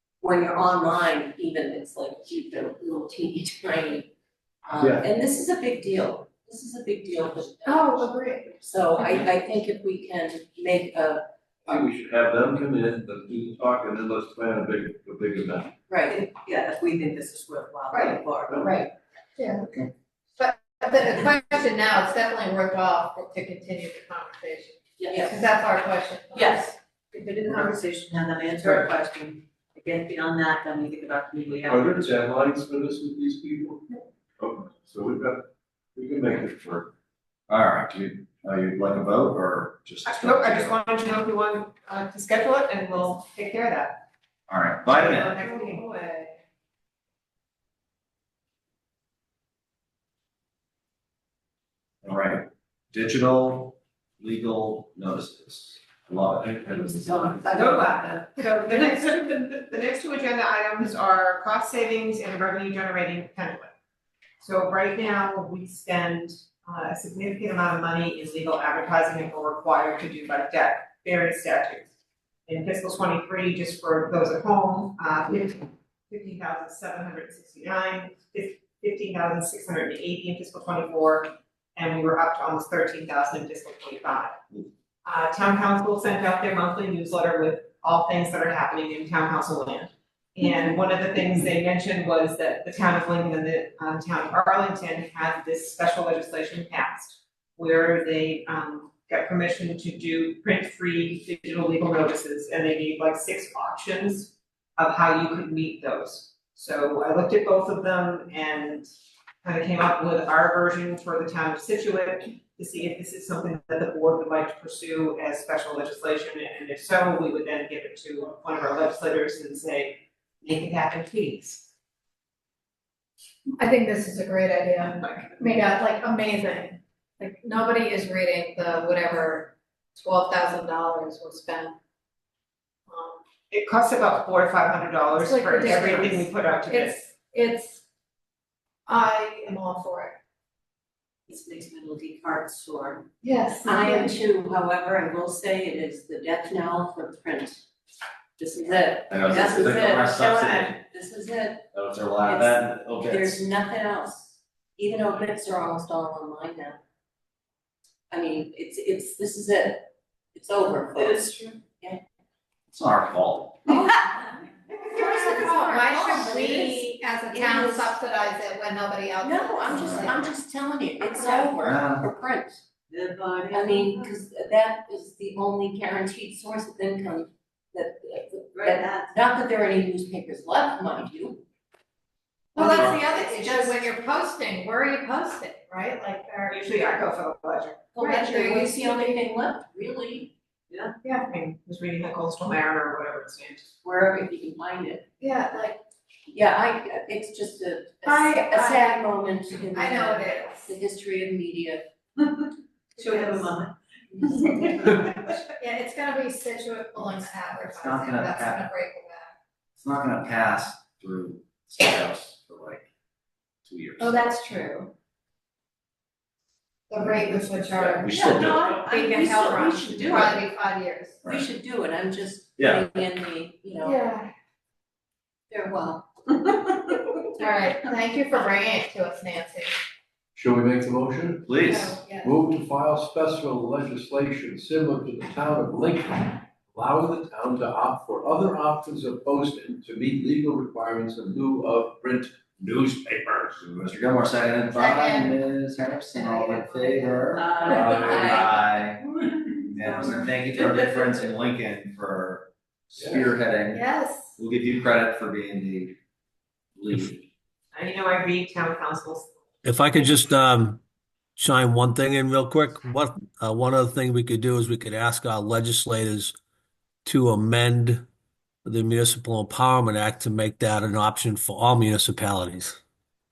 when you're online, even it's like you know, little teeny tiny. Um Yeah. and this is a big deal, this is a big deal, but Oh, agree. so I I think if we can make a, I think we should have them come in, let them do the talk, and then let's plan a big, a big event. right, Yeah, if we think this is worthwhile Right. going forward. Right, yeah. But, but the question now, it's definitely worthwhile for- to continue the conversation, yeah, because that's our question. yes, If it is a conversation, have them answer a question, again, beyond that, then we think about community Oh, Are outreach. there deadlines for this with these people? Okay, so we've got, we can make it work. All right, do you, uh, you'd like a vote or just? I- No, I just wanted to know if you wanted uh, to schedule it and we'll take care of that. All right, vitamin. for our next meeting. All right, digital legal notices, love it. I know about that. So the next, the, the next two agenda items are cost savings and revenue generating penalty. So right now, we spend uh, a significant amount of money in legal advertising and we're required to do by debt, various statutes. In fiscal twenty-three, just for those at home, uh, fifteen thousand seven hundred sixty-nine, fifteen thousand six hundred and eighty in fiscal twenty-four, and we were up to almost thirteen thousand in fiscal twenty-five. Uh, town council sent out their monthly newsletter with all things that are happening in town council land. And one of the things they mentioned was that the town of Lincoln and the um, town of Arlington had this special legislation passed where they um, got permission to do print-free digital legal notices, and they gave like six options of how you could meet those. So I looked at both of them and kind of came up with our version for the town of Situate to see if this is something that the board would like to pursue as special legislation, and if so, we would then give it to one of our legislators and say, make it happen, please. I think this is a great idea, I mean, that's like amazing, like, nobody is reading the whatever twelve thousand dollars was spent. Um, It costs about four to five hundred dollars It's like for everything ridiculous. we put out to bid. It's, it's, I am all for it. it's mixed middle D card store. Yes. I am too, however, I will say it is the death knell for print. This is it, I know, this this is is the it, last Show subsidy. it. this is it, That was their last, that, okay. there's nothing else, even though bits are almost all online now. I mean, it's, it's, this is it, it's over, folks. true. It's not our fault. Here's the problem, why should It we as a It town is. subsidize it when nobody else? No, I'm does? just, I'm just telling you, it's over Yeah. for print. The body. I mean, cause that is the only guaranteed source of income that, Right, that, not that there are any newspapers left, mind you. Well, that's the other It's issue, when you're posting, where are you posting, right, like, are Usually I go for the ledger. Well, Right, that's your, there we used see to only be- thing left, really, Yeah, I mean, was reading the Coastal Mariner or whatever it stands. wherever if you can find it. Yeah, like, Yeah, I, it's just a, a I- s- a sad moment in I know the, it the is. history of media. should we have a moment? Yeah, it's gonna be Situate pulling the It's not advertising, gonna that's gonna happen. break the back. It's not gonna pass through state house for like two years. Oh, that's true. The rate with which Yeah, our, we they should do no, it. I- I- can we help should- run, We should do it, probably be five years. we should do it, I'm just Yeah. putting in the, you know, farewell. Yeah. All right, thank you for bringing it to us, Nancy. Shall we make the motion? Please, Yeah. Move to file special legislation similar to the town of Lincoln, allowing the town to opt for other options of posting to meet legal requirements in lieu of print newspapers. Mr. Gilmore, seconded by Ms. Harrison, all in favor? Uh, Aye. Yeah, so thank you to our good friends in Lincoln for spearheading. Yes. We'll give you credit for being the lead. I, Uh, you know, I read town councils. If I could just um chime one thing in real quick, what uh, one other thing we could do is we could ask our legislators to amend the Municipal Empowerment Act to make that an option for all municipalities.